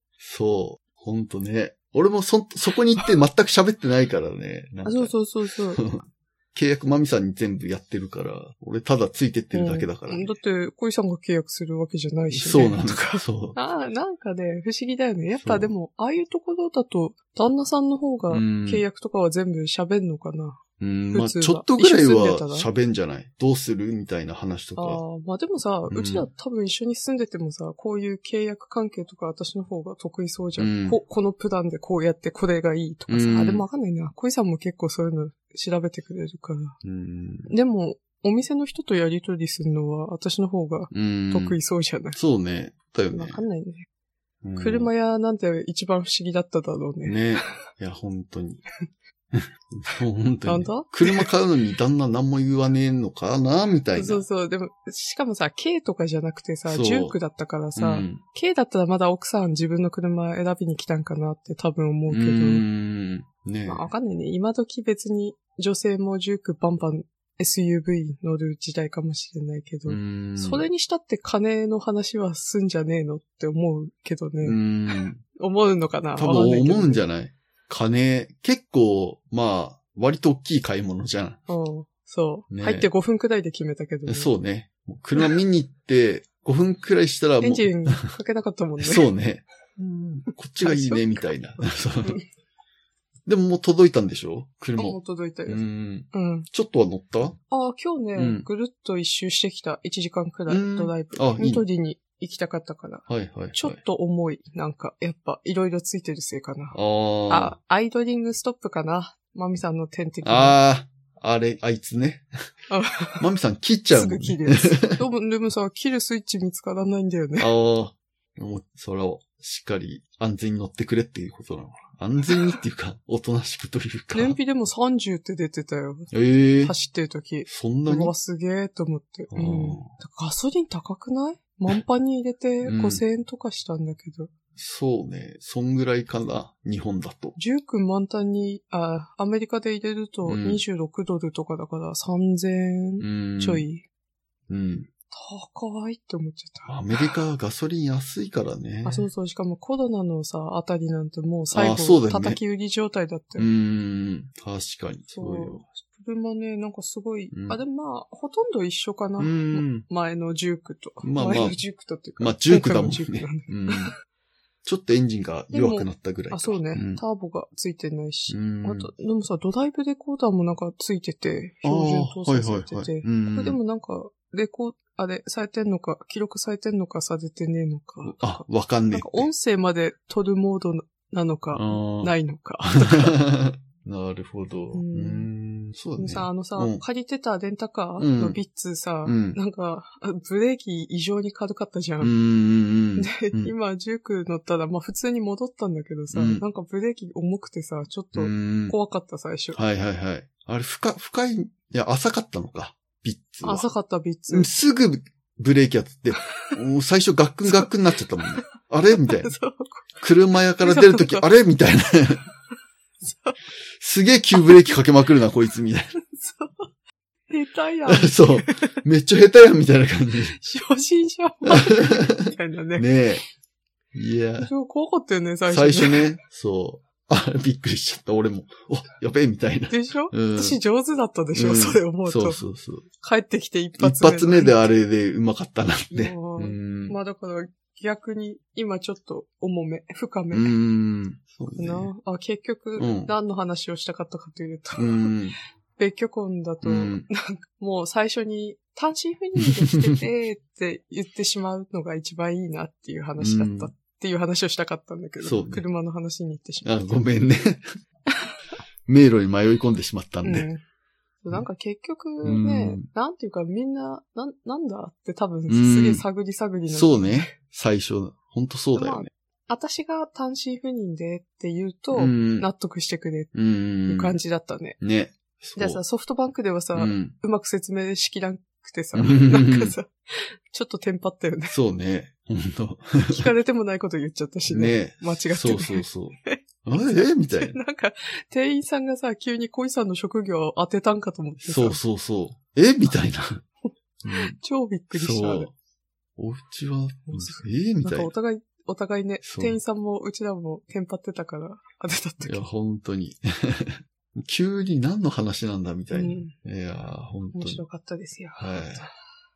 そう。ほんとね。俺もそ、そこに行って全く喋ってないからね。なん かあそうそうそうそう。契約マミさんに全部やってるから、俺ただついてってるだけだから、うねんだって、小井さんが契約するわけじゃないし、ね。そうなんだとか。。そああ、なんかね、不思議だよね。やっそぱうでも、ああいうところだと、旦那さんの方がう。うん契約とかは全部喋んのかな。うん、まあ普通ちはょっとぐらいは一緒に住んでた喋んじゃないどうするみたいな話とあか。あ、まあでもさ、うんうちら多分一緒に住んでてもさ、こういう契約関係とか私の方が得意そうじゃうん。んここのプランでこうやってこれがいいとかさ、うんあ、でもわかんないな。小井さんも結構そういうの調べてくれるから。うん。でも、お店の人とやりとりするのは私の方がうん。得意。そうじゃない。そうね。だよねわ。かんないね。うん車屋なんて一番不思議だっただろうね。 ね。いや、本当に。 本当なんに。だ車買うのに旦那何も言わねえのかなみたいな。そうそう。でも、しかもさ、K とかじゃなくてさ、そう19だったからさ、うん K だったらまだ奥さん自分の車選びに来たんかなって多分思ううけど、ん。ねまあわかんないね。今時別に女性も19バンバン SUV 乗る時代かもしれないけど、うんそれにしたって金の話はすんじゃねえのって思うけどね。 うん。思うのかな多わかんな分いけど思うんじゃない金、結構、まあ、割と大きい買い物じゃうん。そう。ね入って5分くらいで決めたけど、ん。そうね。もう車見に行って、5分 くらいしたらもう。エンジンかけなかったもんね。そうね。こっちがいいあそっね、かみたいな。 そうでももう届いたんでしょあ車。もう届いたよ。ううん。ん。ちょっとは乗ったああ、今日ね、うんぐるっと一周してきた1時間くらい、うんドライブ。あいいね緑に行きたかったから。はいはいはい。ちょっと重い。なんか、やっぱ、いろいろついてるせいかな。ああ、アイドリングストップかな。マミさんの点滴あ。。ああ。あれ、あいつねあ。マミさん切っちゃうすもんぐね。切るやつ。どうも、でもさ、切るスイッチ見つからないんだよね。ああ。もう、それをしっかり安全に乗ってくれっていうことなのかな。安全にっていう か、おとなしくという か。燃費でも30って出てたよ。ええ走ってる時。そんなうにわ、すげえと思って。うあん。ーガソリン高くない満杯に入れてうん5000円とかしたんだけど。そうね。そんぐらいかな。日本だと。 19満タンに、あ、アメリカで入れるとうん26ドルとかだから3000円うん。ちょ。い。うん。高いって思っちゃアっメリカはガソリン安いからね。た。あ、そうそう。しかもコロナのさ、あたりなんてもう最あそうだよ後、ね叩き売り状態だったうよ。ーん。確かに。そそうよ。う。車ね、なんかすごい、うんあ、でもまあ、ほとんど一緒かな。うーん。前の19と。まあまあ前の19とっていうか。まあ、ジュークだもん今回の19ねなんだ。うん。ちょっとエンジンが弱くなったぐらいか。あ、そうね、んターボがついてないし。うんあと、でもさ、ドライブレコーダーもなんかついてて、あー標準搭載されてて。はいはいはい。これでうんもなんか、レコー、あれ、されてんのか、記録されてんのか、されてねえのか。あ、わかんねなんか音声まで撮るモードなのえ。か、あないのか。ー なるほど。ううんーん。そうだでもね。さ、あのさ、うん借りてたレンタカーのビッツさ、うんなんか、あブレーキ異常に軽かったじゃ。うんんうんうん。で、うん今、19乗ったら、まあ普通に戻ったんだけどさ、うんなんかブレーキ重くてさ、ちょっとうん怖かった最初。はいはいはい。あれ、深、深い、いや、浅かったのか。ビッツは。浅かったビッツうん。すぐブレーキやっ て、もう最初ガックンガックンになっちゃったもんね。あれみたいな。 そう車屋から出るとき、そうあれみたいな。そうすげえ急ブレーキかけまくるな、こいつ、みたいそう。下手やん な。。そう。めっちゃ下手やん、みたいな感じ。 初心者も。みたいなね。ねえ。いや、超怖かったよね、最最初。初ね、そう。あ、びっくりしちゃった、俺も。お、やべえ、みたいな。でしょ、うん。私上手だったでしょ、うんそれ思うと。そうそうそう。帰ってきて一発一目。発目であれでうまかったなって。もう。うんまあだから逆に今ちょっと重め、深め。うん。そうね。なあ結局うん、何の話をしたかったかというと、うん。 別居婚だと、うん。もう最初に単身赴任で 来ててって言ってしまうのが一番いいなっていう話だったっていう話をしたかったんだけそど、うね車の話に行ってしまあ、った。ごめんね。迷路に迷い込んでしまったんで。うん。なんか結局ね、うんなんていうかみんな、なん、なんだって多分んすげえ探り探りな、そうね。最初、ほんとそうだよね。私が単身赴任でって言うと、うん。納得してくれっうんていう感じだったね。ね。じゃあさ、ソフトバンクではさ、そうううん。まく説明しきらんくてさ、うんなんかさ、ちょっとテンパったよ ね。そうね。ほん と。聞かれてもないこと言っちゃったしね。ね。間違ってねそうそうそう。あれえみたいな。 なんか、店員さんがさ、急に恋さんの職業を当てたんかと思ってさ、そうそうそう。えみたいな。 うん超びっくりした。そう。お家は、えみなんたいかなお。互い、お互いね、そう店員さんもうちらもテンパってたから、当てたっていや、本当に。 急に何の話なんだみたいな。うんいやー、本当面に白。かったですよ。は